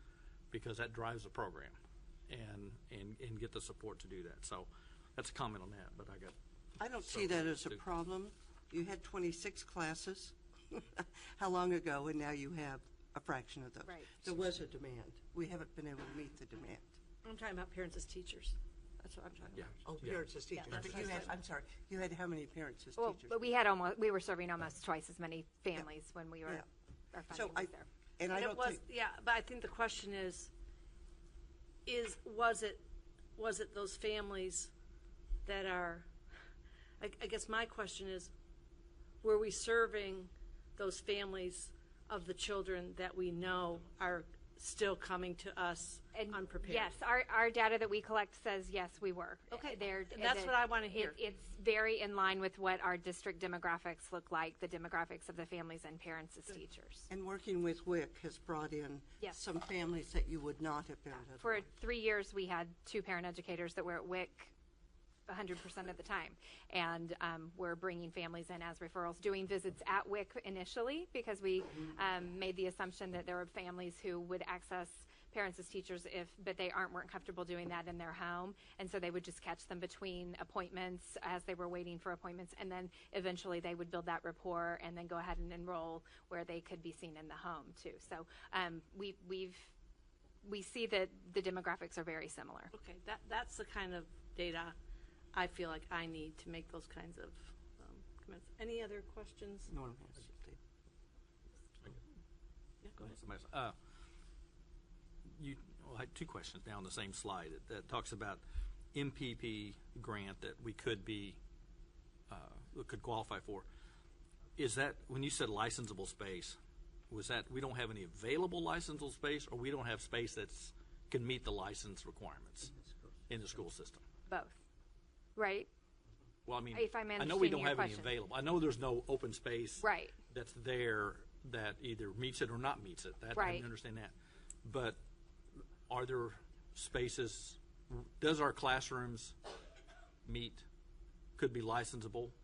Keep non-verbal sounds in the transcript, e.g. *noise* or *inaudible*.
because that drives the program and, and, and get the support to do that. So that's a comment on that, but I got. I don't see that as a problem. You had 26 classes *laughs* how long ago, and now you have a fraction of those. Right. There was a demand. We haven't been able to meet the demand. I'm talking about parents as teachers. That's what I'm talking Yeah. about. Oh, yeah. parents as teachers. that's But you what I had, said. I'm sorry, you had how many parents as Well, teachers? but we had almost, we were serving almost twice as many families when we were, Yeah. our So funding I, was there. and I And don't it was, think, yeah, but I think the question is, is, was it, was it those families that are, I, I guess my question is, were we serving those families of the children that we know are still coming to us And unprepared? Yes, our, our data that we collect says, yes, we were. Okay, There- and that's it- what I wanna it- hear. It's very in line with what our district demographics look like, the demographics of the families and parents as teachers. and working with WIC has brought in Yes. some families that you would not have been able to. For three years, we had two parent educators that were at WIC 100% of the time. And um, we're bringing families in as referrals, doing visits at WIC initially because we um, made the assumption that there were families who would access parents as teachers if, but they aren't, weren't comfortable doing that in their home. And so they would just catch them between appointments as they were waiting for appointments. And then eventually they would build that rapport and then go ahead and enroll where they could be seen in the home too. So um, we, we've, we see that the demographics are very similar. Okay, that, that's the kind of data I feel like I need to make those kinds of um, comments. Any other questions? Norm has something. Yeah, go ahead. Uh, You, well, I had two questions now on the same slide that- that talks about MPP grant that we could be, uh, we could qualify for. Is that, when you said licensable space, was that, we don't have any available licensable space, or we don't have space that's, can meet the license requirements in the school system? Both, right? Well, I mean, If I'm I know we understanding don't your have any question. available. I know there's no open space. Right. That's there that either meets it or not meets it. That, I Right. understand that. But are there spaces, does our classrooms meet, could be licensable?